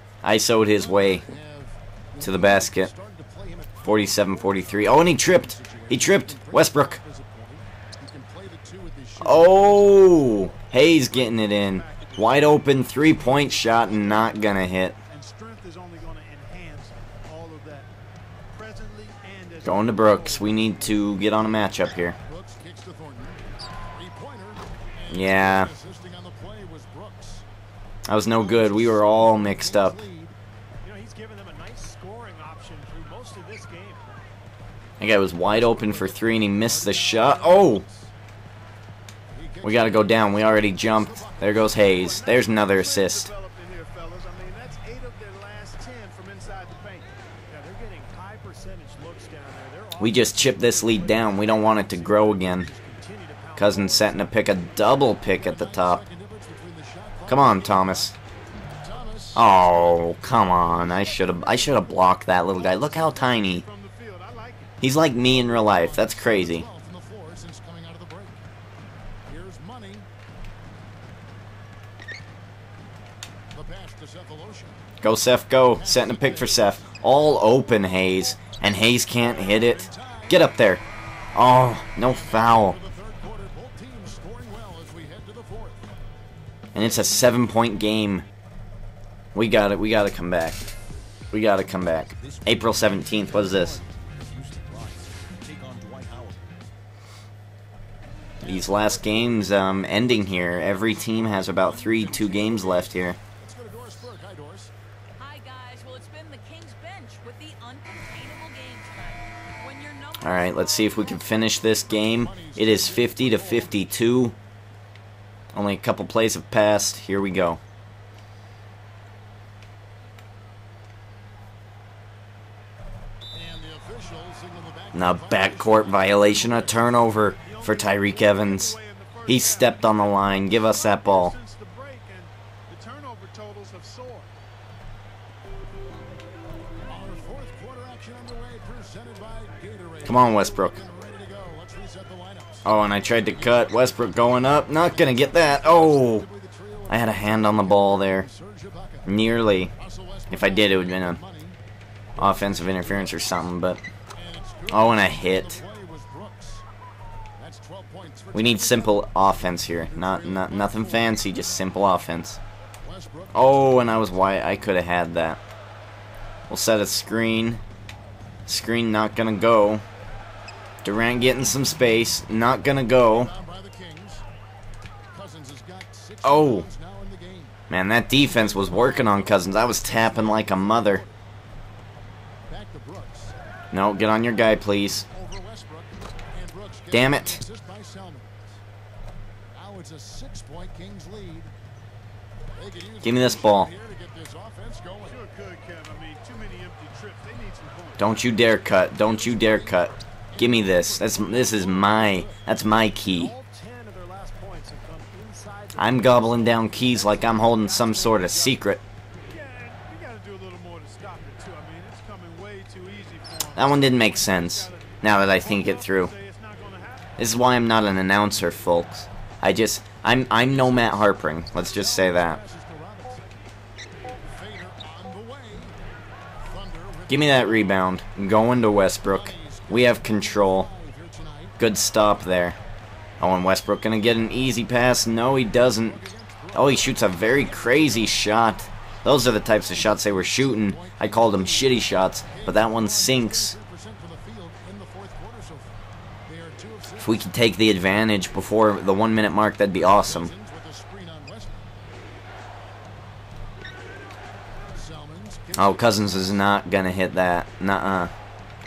ISO'd his way to the basket. started to play him at 47-43. Oh, and he tripped. He tripped. Westbrook. Oh, Hayes getting it in. Wide open three-point shot and not hit. Going to as Going to Brooks. We need to get on a matchup here. Yeah. Assisting on the play was Brooks. That was no good. We were all mixed up. Lead. You know, he's given them a nice scoring option through most of this game. That guy was wide open for three and he missed the shot. Oh, we gotta go down. We already jumped. There goes Hayes. There's another assist. developed in here, fellas. I mean, that's eight of their last ten from inside the paint. Yeah, they're getting high percentage looks down there. They're We just chipped this lead down. We don't want it to grow again. continue to pound Cousins setting to pick a double pick at the top. second difference between the shot clock. Come on, Thomas. Oh, come on. I should have I should have blocked that little guy. Look how tiny. He's like me in real life. That's crazy. 12 from the floor since coming out of the break. Here's money. The Seth Go, Seth, go. Setting a pick for Seth. All open, Hayes. And Hayes can't hit it. Get up there. Oh, no foul. And it's a seven point game. We got it. We got to come back. We got to come back. April 17th. What is this? These last games um, ending here. Every team has about three, two games left here. Let's go to Doris Burke. Hi, Doris. Hi guys, well it's been the King's bench with the uncontainable game tonight. When your numbers All right, let's see if we can finish this game. It is 50 to 52. Only a couple plays have passed. Here we go. And the official signal the back. Now backcourt violation, a turnover for Tyreke Evans. He stepped on the line. Give us that ball. Since the break, and the turnover totals have soared. Our fourth quarter action underway, presented by Gatorade. Come on, Westbrook. Oh, and I tried to cut. Westbrook going up. Not gonna get that. Oh, I had a hand on the ball there. Nearly. If I did, it would have been a Money, offensive interference or something. But oh, and a hit. play was Brooks. That's 12 points for We need simple offense here. Not, not nothing fancy. Just simple offense. Oh, and I was wide. I could have had that. We'll set a screen. Screen not gonna go. Durant getting some space. Not gonna go. Oh. Man, that defense was working on Cousins. I was tapping like a mother. No, get on your guy, please. Damn it. Give me this ball. Don't you dare cut. Don't you dare cut. Give me this. That's this is my that's my key. All 10 of their last points have come inside the I'm gobbling down keys like I'm holding some sort of secret. That one didn't make sense. Now that I think it through. This is why I'm not an announcer, folks. I just I'm I'm no Matt Harpring. Let's just say that. Give me that rebound. Going to Westbrook. We have control. Good stop there. Oh, and Westbrook gonna get an easy pass. No, he doesn't. Oh, he shoots a very crazy shot. Those are the types of shots they were shooting. I called them shitty shots, but that one sinks. 10% from the field in the fourth quarter so far. They are two of six. If we could take the advantage before the one minute mark, that'd be awesome. Oh. Cousins is not gonna hit that. Nuh-uh.